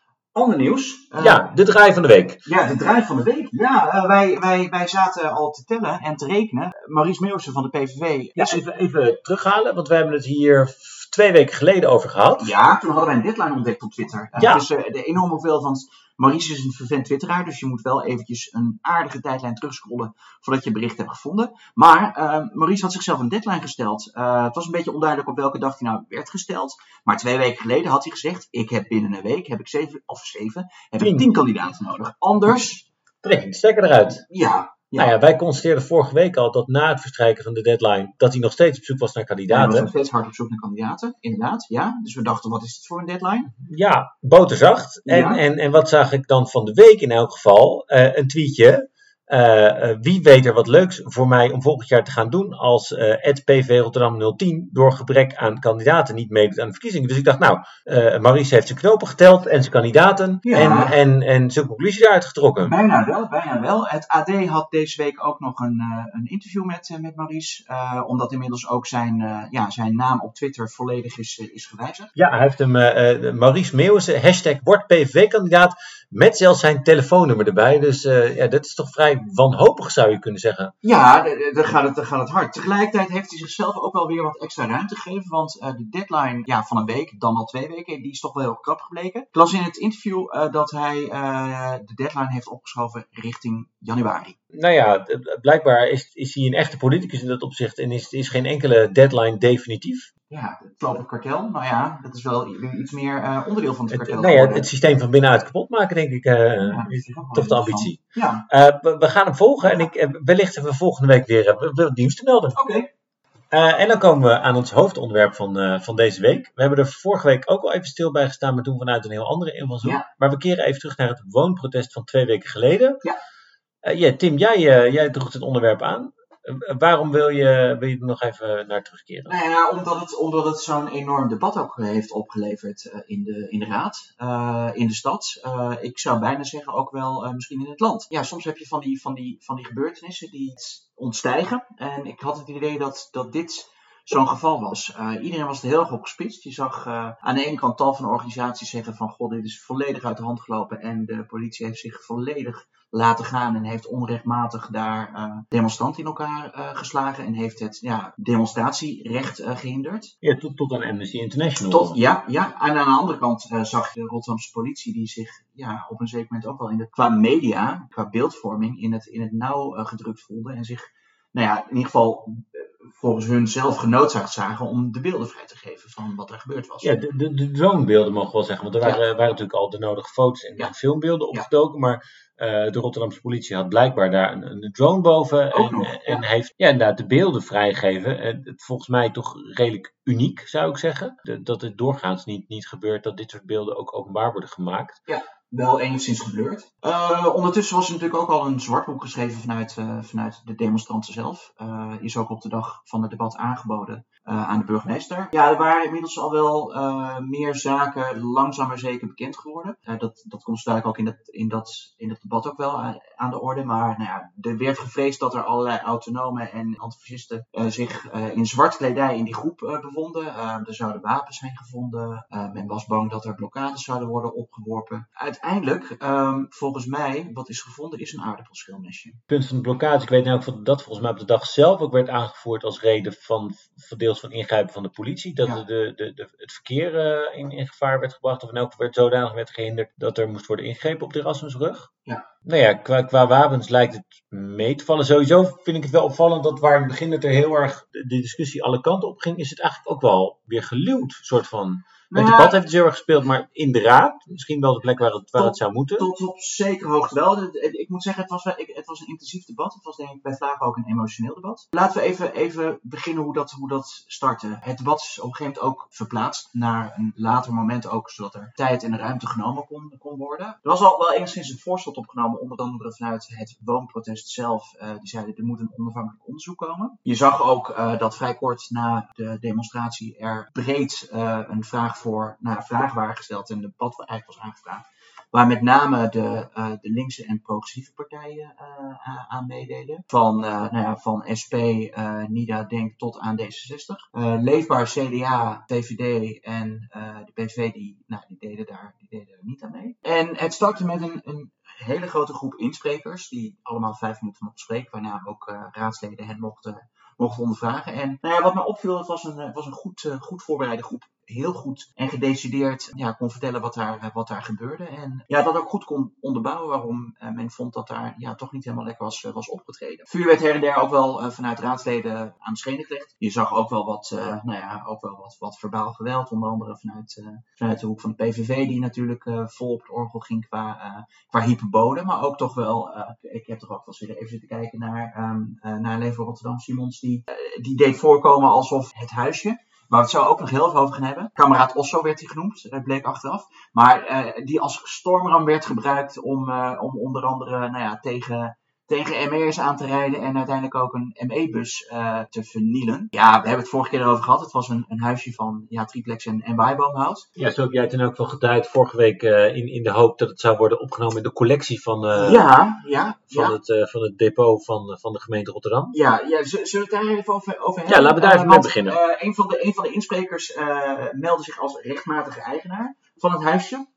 Ander nieuws. Ja, de draai van de week. Ja, de draai van de week. Ja, wij, wij, wij zaten al te tellen en te rekenen. Maurice Meeuwsen van de PVV. Ja, even, even terughalen, want we hebben het hier twee weken geleden over gehad. Ja, toen hadden wij een deadline ontdekt op Twitter. Ja. Dus eh, de enorme hoeveelheid van... Maurice is een vervent twitteraar, dus je moet wel eventjes een aardige tijdlijn terugscrollen voordat je bericht hebt gevonden. Maar eh, Maurice had zichzelf een deadline gesteld. Eh, het was een beetje onduidelijk op welke dag hij nou werd gesteld. Maar twee weken geleden had hij gezegd, ik heb binnen een week, heb ik zeven, of zeven, heb ik Tien. kandidaten nodig. Anders, Trek de stekker eruit. ja. Nou ja, wij constateerden vorige week al dat na het verstrijken van de deadline, dat hij nog steeds op zoek was naar Hij was kandidaten. nog steeds hard op zoek naar kandidaten, inderdaad. Ja, dus we dachten, wat is dit voor een deadline? Ja, boterzacht. En, Ja. en, en wat zag ik dan van de week in elk geval? Eh, een tweetje. Eh, eh, wie weet er wat leuks voor mij om volgend jaar te gaan doen als eh het PV Rotterdam 010 door gebrek aan kandidaten niet meedoet aan de verkiezingen. Dus ik dacht, nou, eh Maurice heeft zijn knopen geteld en zijn kandidaten Ja. en, en, en zijn conclusie daaruit getrokken. Bijna wel, bijna wel. Het AD had deze week ook nog een, eh, een interview met, eh, met Maurice. eh, omdat inmiddels ook zijn, eh, ja, zijn naam op Twitter volledig is, eh, is gewijzigd. Ja, hij heeft hem, eh, eh, Maurice Meeuwissen, hashtag wordt PVV-kandidaat, met zelfs zijn telefoonnummer erbij. Dus eh, ja, dat is toch vrij wanhopig, zou je kunnen zeggen. Ja, dan gaat, het, gaat het hard. Tegelijkertijd heeft hij zichzelf ook wel weer wat extra ruimte gegeven. Want eh, de deadline ja, van een week, dan al twee weken, die is toch wel heel krap gebleken. Ik las in het interview eh, dat hij de deadline heeft opgeschoven richting januari. Nou ja, blijkbaar is, is hij een echte politicus in dat opzicht en is, is geen enkele deadline definitief. Ja, het lopend kartel, nou ja, dat is wel iets meer eh, onderdeel van het Het, kartel nou ja, geworden. het systeem van binnenuit kapot maken, denk ik, eh, Ja, is toch de ambitie. Ja, Eh, we, we gaan hem volgen en ik, wellicht hebben we volgende week weer wat nieuws te melden. oké. En dan komen we aan ons hoofdonderwerp van, van deze week. We hebben er vorige week ook al even stil bij gestaan, maar toen vanuit een heel andere invalshoek. Ja. Maar we keren even terug naar het woonprotest van twee weken geleden. Ja. Ja, Tim, jij, jij droeg het onderwerp aan. Eh, waarom wil je, wil je er nog even naar terugkeren? Nou omdat het, omdat het zo'n enorm debat ook heeft opgeleverd eh, in, de, in de raad, eh, in de stad. Ik zou bijna zeggen ook wel misschien in het land. Ja, soms heb je van die, van die, van die gebeurtenissen die ontstijgen. En ik had het idee dat, dat dit zo'n geval was. Iedereen was er heel erg op gespitst. Je zag aan de ene kant tal van organisaties zeggen van... God, dit is volledig uit de hand gelopen. En de politie heeft zich volledig laten gaan en heeft onrechtmatig daar eh, demonstranten in elkaar eh, geslagen en heeft het ja, demonstratierecht eh, gehinderd. Ja, tot, tot aan Amnesty International. Tot, ja, ja, en aan de andere kant zag je de Rotterdamse politie die zich ja, op een zeker moment ook wel in de, qua media, qua beeldvorming in het, in het nauw gedrukt voelde en zich, nou ja, in ieder geval volgens hun zelf genoodzaakt zagen om de beelden vrij te geven van wat er gebeurd was. Ja, de, de, de dronebeelden mogen we wel zeggen. Want er Ja. waren, waren natuurlijk al de nodige foto's en Ja. filmbeelden opgedoken. Maar de Rotterdamse politie had blijkbaar daar een, een drone boven. Ook En, nog, en heeft ja, inderdaad de beelden vrijgegeven. En het, volgens mij toch redelijk uniek, zou ik zeggen. De- dat het doorgaans niet, niet gebeurt dat dit soort beelden ook openbaar worden gemaakt. Wel enigszins geblurred. Eh, ondertussen was er natuurlijk ook al een zwartboek geschreven vanuit, eh, vanuit de demonstranten zelf. Eh, is ook op de dag van het debat aangeboden aan de burgemeester. Ja, er waren inmiddels al wel meer zaken langzaam maar zeker bekend geworden. Dat, dat komt duidelijk ook in dat, in, dat, in dat debat ook wel aan, de orde. Maar nou ja, er werd gevreesd dat er allerlei autonomen en antifascisten zich in zwart kledij in die groep bevonden. Er zouden wapens zijn gevonden. Men was bang dat er blokkades zouden worden opgeworpen. Uiteindelijk, ehm, volgens mij, wat is gevonden, is een aardappelschilmesje. Het punt van de blokkade, ik weet nou ook dat volgens mij op de dag zelf ook werd aangevoerd als reden van, van deels van ingrijpen van de politie. Dat Ja. de, de, de, het verkeer eh, in, in gevaar werd gebracht, of in elk geval werd zodanig werd gehinderd dat er moest worden ingegrepen op de Erasmusrug. Ja. Nou ja, qua, qua wapens lijkt het mee te vallen. Sowieso vind ik het wel opvallend dat waar in het begin het er heel erg de, de discussie alle kanten op ging, is het eigenlijk ook wel weer geluwd. soort van. Het ja, debat heeft dus heel erg gespeeld, maar in de raad, misschien wel de plek waar het, waar Tot- het zou moeten. Tot op zekere hoogte wel. Ik moet zeggen, het was, wel, ik, het was een intensief debat. Het was denk ik bij Vlagen ook een emotioneel debat. Laten we even, even beginnen hoe dat, hoe dat startte. Het debat is op een gegeven moment ook verplaatst naar een later moment ook, zodat er tijd en ruimte genomen kon, kon worden. Er was al wel enigszins een voorstel opgenomen, onder andere vanuit het woonprotest zelf. Eh, die zeiden, er moet een onafhankelijk onderzoek komen. Je zag ook eh, dat vrij kort na de demonstratie er breed eh, een vraag voor, nou, vragen waren gesteld en debat eigenlijk was aangevraagd. Waar met name de, eh, de linkse en progressieve partijen eh, aan meededen. Van, eh, nou ja, van SP, NIDA, Denk tot aan D66. Eh, Leefbaar, CDA, VVD en de PV die, nou, die, deden daar, die deden niet aan mee. En het startte met een, een hele grote groep insprekers. Die allemaal vijf minuten mochten spreken. Waarna ook eh, raadsleden hen mochten, mochten ondervragen. En nou ja, wat me opviel, het was een, was een goed, goed voorbereide groep heel goed en gedecideerd ja, kon vertellen wat daar, eh, wat daar gebeurde. En ja, dat ook goed kon onderbouwen waarom eh, men vond dat daar ja, toch niet helemaal lekker was, eh, was opgetreden. Vuur werd her en der ook wel vanuit raadsleden aan de schenen gelegd. Je zag ook wel wat, nou ja, ook wel wat, wat verbaal geweld, onder andere vanuit, vanuit de hoek van de PVV, die natuurlijk vol op het orgel ging qua, qua hyperbole. Maar ook toch wel, ik heb toch ook wel eens even zitten kijken naar, ehm naar Leven Rotterdam Simons, die, die deed voorkomen alsof het huisje Waar we het zo ook nog heel even over gaan hebben. Kameraad Osso werd hij genoemd, dat bleek achteraf. Maar uh, die als stormram werd gebruikt om, uh, om onder andere nou ja, tegen, tegen ME'ers aan te rijden en uiteindelijk ook een ME-bus uh, te vernielen. Ja, we hebben het vorige keer erover gehad. Het was een, een huisje van ja, triplex en, en waaiboomhout. Ja, zo heb jij het dan ook wel geduid vorige week uh, in, in de hoop dat het zou worden opgenomen in de collectie van, uh, ja, ja, van, ja. Het, van het depot van, van de gemeente Rotterdam. Ja, ja zullen we het daar even over, over hebben? Ja, laten we daar even mee beginnen. een, van de, een van de insprekers meldde zich als rechtmatige eigenaar van het huisje.